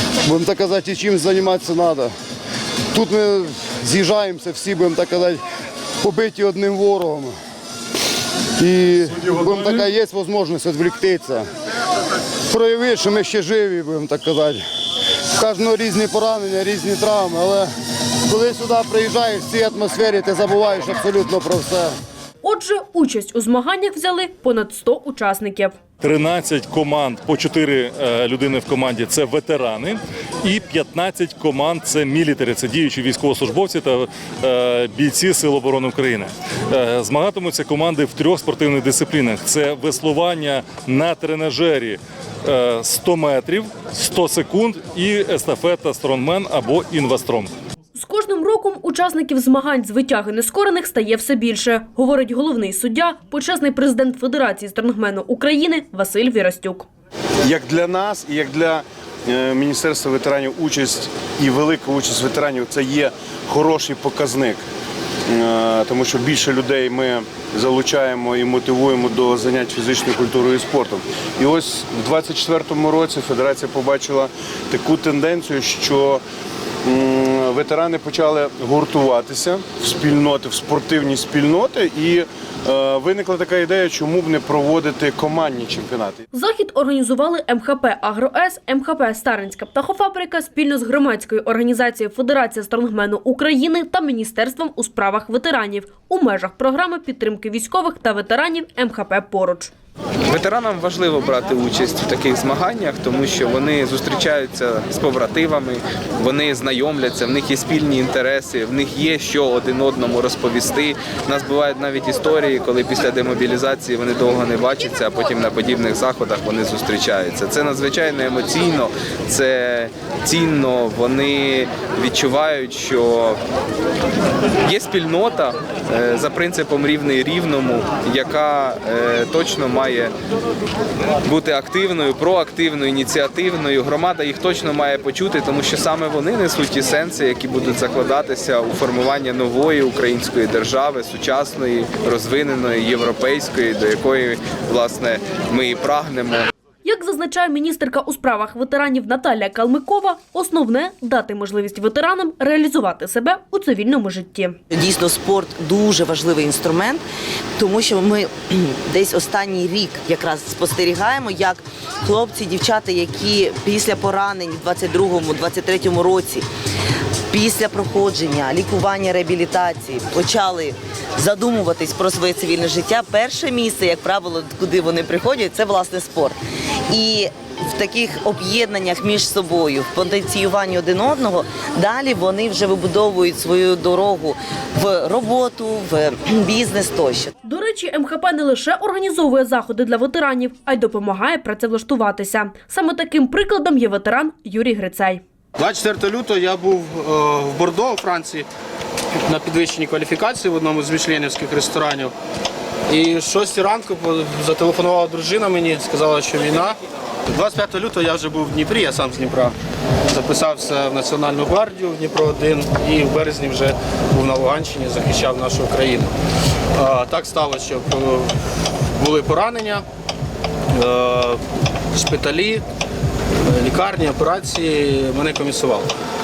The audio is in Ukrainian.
будемо так казати, чим займатися треба. Тут ми з'їжджаємося, всі будемо так казати, побиті одним ворогом. І будемо така є можливість відвліктися. Проявити, що ми ще живі, будемо так казати. У кожного різні поранення, різні травми, але коли сюди приїжджаєш в цій атмосфері, ти забуваєш абсолютно про все. Отже, участь у змаганнях взяли понад 100 учасників. 13 команд по 4 е, людини в команді це ветерани, і 15 команд це мілітарі, це діючі військовослужбовці та е, бійці Сил оборони України. Е, Змагатимуться команди в трьох спортивних дисциплінах: це веслування на тренажері е, 100 метрів, 100 секунд і естафета стронгмен або інвастронг. Учасників змагань з витяги нескорених стає все більше, говорить головний суддя, почесний президент Федерації стронгмену України Василь Вірастюк. як для нас, і як для е, Міністерства ветеранів участь і велика участь ветеранів це є хороший показник. Е, Тому що більше людей ми залучаємо і мотивуємо до занять фізичною культурою і спортом. І ось в 24-му році Федерація побачила таку тенденцію, що ветерани почали гуртуватися в спільноти, в спортивні спільноти, і е, виникла така ідея, чому б не проводити командні чемпіонати. Захід організували МХП «Агроес», МХП «Старинська птахофабрика» спільно з громадською організацією Федерація стронгмену України та Міністерством у справах ветеранів у межах програми підтримки військових та ветеранів МХП «Поруч». Ветеранам важливо брати участь в таких змаганнях, тому що вони зустрічаються з побратимами, вони знайомляться, в них є спільні інтереси, в них є що один одному розповісти. У нас бувають навіть історії, коли після демобілізації вони довго не бачаться, а потім на подібних заходах вони зустрічаються. Це надзвичайно емоційно, це цінно. Вони відчувають, що є спільнота е, за принципом рівний рівному, яка е, точно має бути активною, проактивною, ініціативною. Громада їх точно має почути, тому що саме вони несуть ті сенси, які будуть закладатися у формування нової української держави, сучасної, розвиненої, європейської, до якої власне ми і прагнемо. Зазначає міністерка у справах ветеранів Наталія Калмикова, основне – дати можливість ветеранам реалізувати себе у цивільному житті. Дійсно, спорт дуже важливий інструмент, тому що ми десь останній рік якраз спостерігаємо, як хлопці, дівчата, які після поранень в 22-23 році, після проходження лікування, реабілітації почали задумуватись про своє цивільне життя. Перше місце, як правило, куди вони приходять, це власне спорт. І в таких об'єднаннях між собою, в потенціюванні один одного, далі вони вже вибудовують свою дорогу в роботу, в бізнес тощо. До речі, МХП не лише організовує заходи для ветеранів, а й допомагає працевлаштуватися. Саме таким прикладом є ветеран Юрій Грицай. 24 лютого я був е, в Бордо у Франції на підвищенні кваліфікації в одному з мішленівських ресторанів. І в 6 ранку зателефонувала дружина мені, сказала, що війна. 25 лютого я вже був в Дніпрі, я сам з Дніпра. Записався в Національну гвардію в Дніпро 1 і в березні вже був на Луганщині, захищав нашу країну. Так сталося, що е, були поранення, е, шпиталі, лікарні, операції мене комісували.